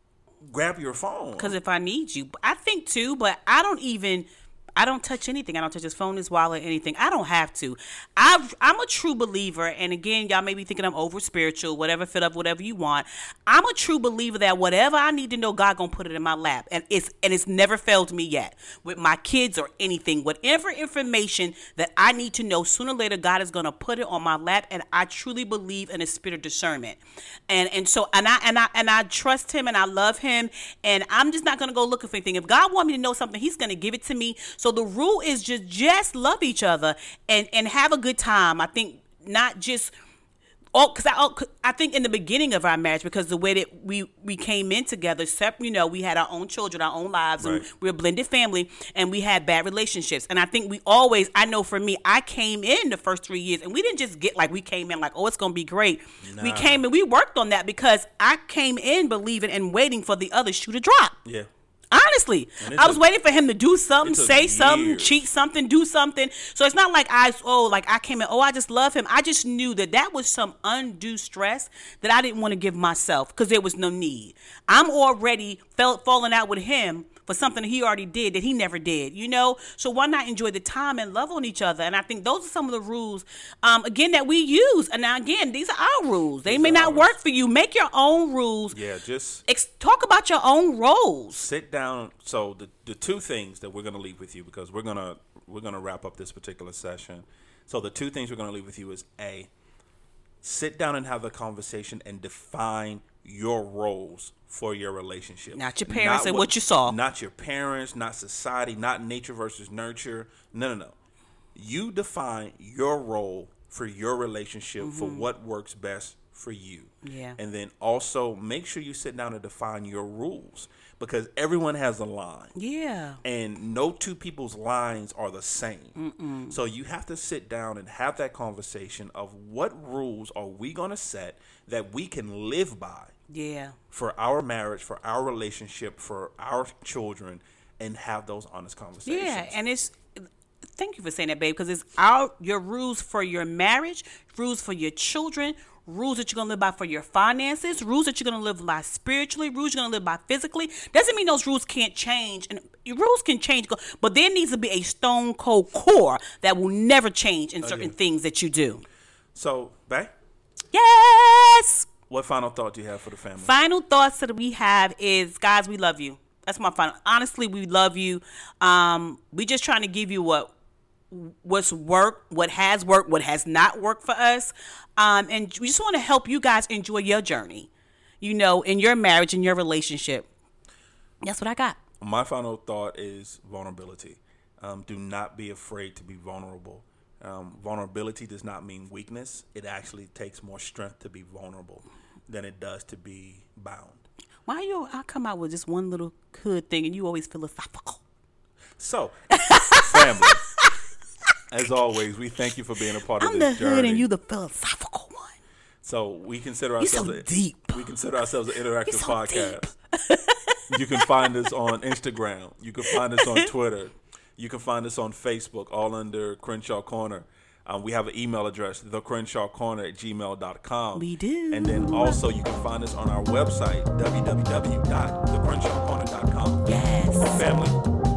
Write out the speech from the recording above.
grab your phone. because if I need you, I think too. But I don't even. I don't touch anything. I don't touch his phone, his wallet, anything. I don't have to. I've, I'm a true believer, and again, y'all may be thinking I'm over spiritual, whatever, fit up, whatever you want. I'm a true believer that whatever I need to know, God gonna put it in my lap, and it's and it's never failed me yet with my kids or anything. Whatever information that I need to know, sooner or later, God is gonna put it on my lap, and I truly believe in a spirit of discernment, and and so and I and I and I trust Him and I love Him, and I'm just not gonna go looking for anything. If God wants me to know something, He's gonna give it to me. So the rule is just just love each other and and have a good time. I think not just oh, because I, oh, 'cause I think in the beginning of our marriage, because the way that we we came in together, sep- you know, we had our own children, our own lives, and Right. we were a blended family, and we had bad relationships. And I think we always, I know for me, I came in the first three years, and we didn't just get like we came in like, oh, it's gonna be great. We Nah. came and we worked on that because I came in believing and waiting for the other shoe to drop. yeah. Honestly, And it I was took- waiting for him to do something, it took say something, years. cheat something, do something. So it's not like I oh like I came in oh I just love him. I just knew that that was some undue stress that I didn't want to give myself because there was no need. I'm already felt falling out with him for something he already did that he never did, you know? So why not enjoy the time and love on each other? And I think those are some of the rules, um, again, that we use. And now, again, these are our rules. They These may are not ours. work for you. Make your own rules. Yeah, just Ex- talk about your own roles. sit down. So the the two things that we're gonna leave with you because we're gonna we're gonna wrap up this particular session. So the two things we're gonna leave with you is a sit down and have a conversation and define your roles for your relationship. Not your parents and what you saw. Not your parents, not society, not nature versus nurture. No, no, no. You define your role for your relationship for what works best for you. Mm-hmm. Yeah. And then also make sure you sit down and define your rules because everyone has a line Yeah. and no two people's lines are the same. So you have to sit down and have that conversation of what rules are we going to set that we can live by Yeah. for our marriage, for our relationship, for our children, and have those honest conversations. Yeah, and it's thank you for saying that, babe, because it's our your rules for your marriage, rules for your children, rules that you're gonna live by for your finances, rules that you're gonna live by spiritually, rules you're gonna live by physically. Doesn't mean those rules can't change, and your rules can change, go- but there needs to be a stone cold core that will never change in certain yeah. things that you do. so, Bay, Yes. what final thought do you have for the family? Final thoughts that we have is, guys, we love you. That's my final. Honestly, we love you. Um, we just trying to give you what what's worked, what has worked, what has not worked for us, um, and we just want to help you guys enjoy your journey. You know, in your marriage, in your relationship. That's what I got. my final thought is vulnerability. Um, do not be afraid to be vulnerable. Um, vulnerability does not mean weakness. It actually takes more strength to be vulnerable than it does to be bound. Why you? I come out with just one little hood thing, and you always philosophical. So, family, as always, we thank you for being a part I'm of the this journey. hood, and you the philosophical one. So we consider You're so ourselves deep. We consider ourselves an interactive so podcast. you can find us on Instagram. You can find us on Twitter. You can find us on Facebook, all under Crenshaw Corner. Um, we have an email address, thecrenshawcorner at gmail.com. We do. And then also you can find us on our website, www.thecrenshawcorner.com. Yes. Family,